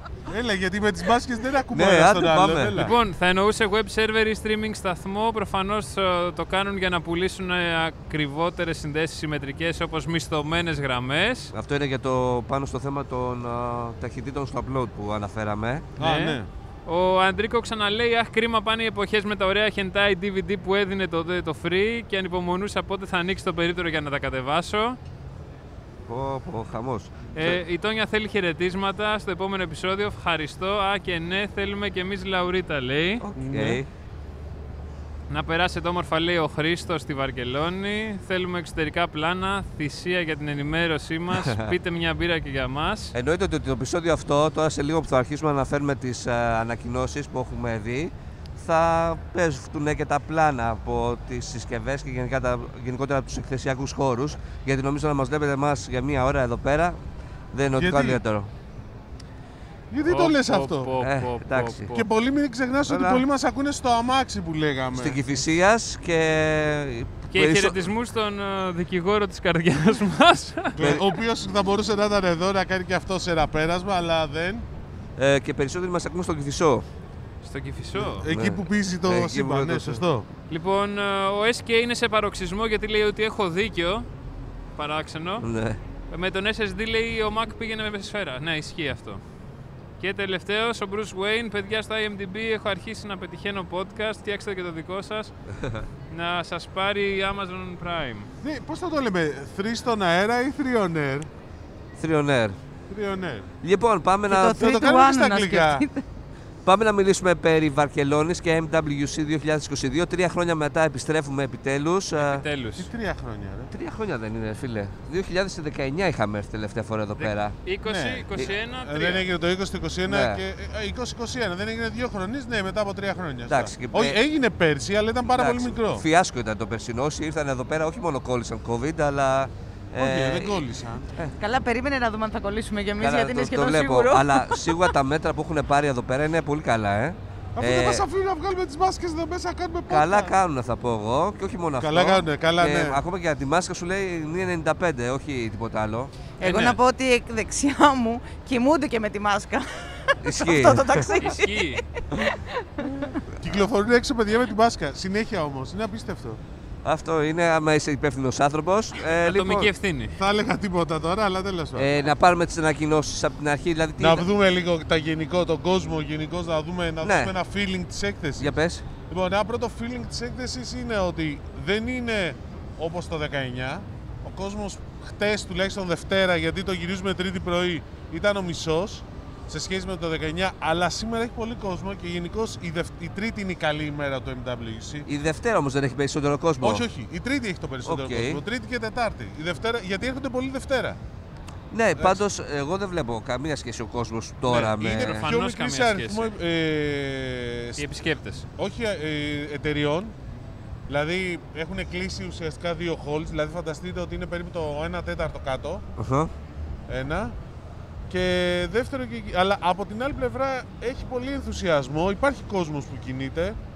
Έλα, γιατί με τις μπάσκες δεν ακούμε Ναι, ένα στον άντε, άλλον. πάμε. έλα. Λοιπόν, θα εννοούσε web server ή streaming σταθμό. Προφανώ το κάνουν για να πουλήσουν ε, ακριβότερε συνδέσει συμμετρικέ όπω μισθωμένε γραμμέ. Αυτό είναι για το πάνω στο θέμα των α, ταχυτήτων στο upload που αναφέραμε. Α, ναι. Ο Αντρίκο ξαναλέει: Αχ, κρίμα πάνε οι εποχέ με τα ωραία hentai DVD που έδινε τότε το free και ανυπομονούσα πότε θα ανοίξει το περίπτερο για να τα κατεβάσω. Πω, πω, χαμός. Ε, Ναι. η Τόνια θέλει χαιρετίσματα στο επόμενο επεισόδιο. Ευχαριστώ. Α, και ναι, θέλουμε και εμεί Λαουρίτα, λέει. Οκ. ναι. Να περάσετε όμορφα, λέει ο Χρήστο στη Βαρκελόνη. Θέλουμε εξωτερικά πλάνα, θυσία για την ενημέρωσή μα. Πείτε μια μπύρα και για μα. Εννοείται ότι το επεισόδιο αυτό, τώρα σε λίγο που θα αρχίσουμε να αναφέρουμε τις ε, ανακοινώσεις που έχουμε δει, θα πέφτουν και τα πλάνα από τις συσκευές και γενικά τα, γενικότερα από τους εκθεσιακούς χώρους, γιατί νομίζω να μας βλέπετε εμάς για μία ώρα εδώ πέρα, δεν είναι ότι Γιατί? κάτι ιδιαίτερο. Γιατί το λες αυτό. Ε, εντάξει. Και πολλοί μην ξεχνάς ότι Έλα. πολλοί μας ακούνε στο αμάξι που λέγαμε. Στην Κηφισίας και... Και περισσο- χαιρετισμού στον ε, δικηγόρο τη καρδιά μα. Ε, Ο οποίος θα μπορούσε να ήταν εδώ να κάνει και αυτό σε ένα πέρασμα, αλλά δεν. ε, και περισσότεροι μας ακούν στον Κηφισό. Στο κυφισό. Εκεί που πίζει Ναι. Εκεί το που σύμπαν, ναι, το- σωστό. Λοιπόν, ε, ο SK είναι σε παροξισμό γιατί λέει ότι έχω δίκιο. Παράξενο. Ναι. Με τον SSD λέει ο Mac πήγαινε με σφαίρα. Ναι, ισχύει αυτό. Και τελευταίο, ο Bruce Wayne. Παιδιά στο IMDb, έχω αρχίσει να πετυχαίνω podcast. Φτιάξτε και το δικό σα. να σα πάρει η Amazon Prime. Ναι, πώς θα το λέμε, θρή στον αέρα ή θριονέρ. Thrion Air. Θριονέρ. Λοιπόν, πάμε Και το να, Θα το Three to κάνουμε one στα να αγγλικά. σκεφτείτε. πάμε να μιλήσουμε περί Βαρκελόνης και MWC 2022. Τρία χρόνια μετά επιστρέφουμε επιτέλους. ε, Τέλου. Τι Ναι. τρία χρόνια, ρε. Τρία χρόνια δεν είναι, φίλε. 2019 είχαμε έρθει τελευταία φορά εδώ πέρα. 20, 21, Ναι. 3. Ε, Δεν έγινε το 20, το 21 Ναι. και. ε, ε, 20-21, δεν έγινε δύο χρονίε, ναι, μετά από τρία χρόνια. σωστά. Εντάξει, και Όχι, πε- έγινε πέρσι, αλλά ήταν πάρα πολύ Εντάξει, μικρό. Φιάσκο ήταν το περσινό. Όσοι ήρθαν εδώ πέρα, όχι μόνο κόλλησαν COVID, αλλά. ε, Όχι, δεν κόλλησαν. Καλά, περίμενε να δούμε αν θα κολλήσουμε κι εμεί, καλά, γιατί είναι το- το σχεδόν βλέπω. σίγουρο. Αλλά σίγουρα τα μέτρα που έχουν πάρει εδώ πέρα είναι πολύ καλά, ε. Αφού Ε, δεν μας αφήνουν να βγάλουμε τις μάσκες εδώ μέσα, να κάνουμε πόρτα. Καλά κάνουν, θα πω εγώ. Και όχι μόνο Καλά αυτό. κάνουνε, καλά, Και ναι. Ακόμα και για τη μάσκα σου λέει 95, όχι τίποτα άλλο. Εγώ ναι. να πω ότι εκ δεξιά μου κοιμούνται και με τη μάσκα. Ισχύει. Αυτό το ταξίδι. Ισχύει. Κυκλοφορούν έξω παιδιά με την μάσκα. Συνέχεια όμως, είναι απίστευτο. Αυτό είναι άμα είσαι υπεύθυνο άνθρωπο. Ε, Ατομική λοιπόν, ευθύνη. Θα έλεγα τίποτα τώρα, αλλά τέλος πάντων. ε, να πάρουμε τι ανακοινώσει από την αρχή. Δηλαδή, τι Να ήταν- δούμε λίγο τα γενικό, τον κόσμο γενικώ, να δούμε, να Ναι. δούμε ένα feeling της έκθεσης. Για πες. Λοιπόν, ένα πρώτο feeling της έκθεσης είναι ότι δεν είναι όπως το 19. Ο κόσμος χτες, τουλάχιστον Δευτέρα, γιατί το γυρίζουμε Τρίτη πρωί, ήταν ο μισός σε σχέση με το 19, αλλά σήμερα έχει πολύ κόσμο και γενικώ η, δευ- η Τρίτη είναι η καλή ημέρα του MWC. Η Δευτέρα όμω δεν έχει περισσότερο κόσμο. Όχι, όχι. Η Τρίτη έχει το περισσότερο Οκ. κόσμο. Τρίτη και Τετάρτη. Η Δευτέρα, γιατί έρχονται πολύ Δευτέρα. Ναι, πάντω εγώ δεν βλέπω καμία σχέση ο κόσμο τώρα Ναι, με. Είναι πιο Προφανώς μικρή σε καμία αριθμό ε, Οι επισκέπτε. όχι ε, εταιριών. Δηλαδή έχουν κλείσει ουσιαστικά δύο halls. Δηλαδή φανταστείτε ότι είναι περίπου το 1 τέταρτο κάτω. Αχα. Ένα. Και δεύτερο, και- αλλά από την άλλη πλευρά έχει πολύ ενθουσιασμό. Υπάρχει κόσμο που κινείται,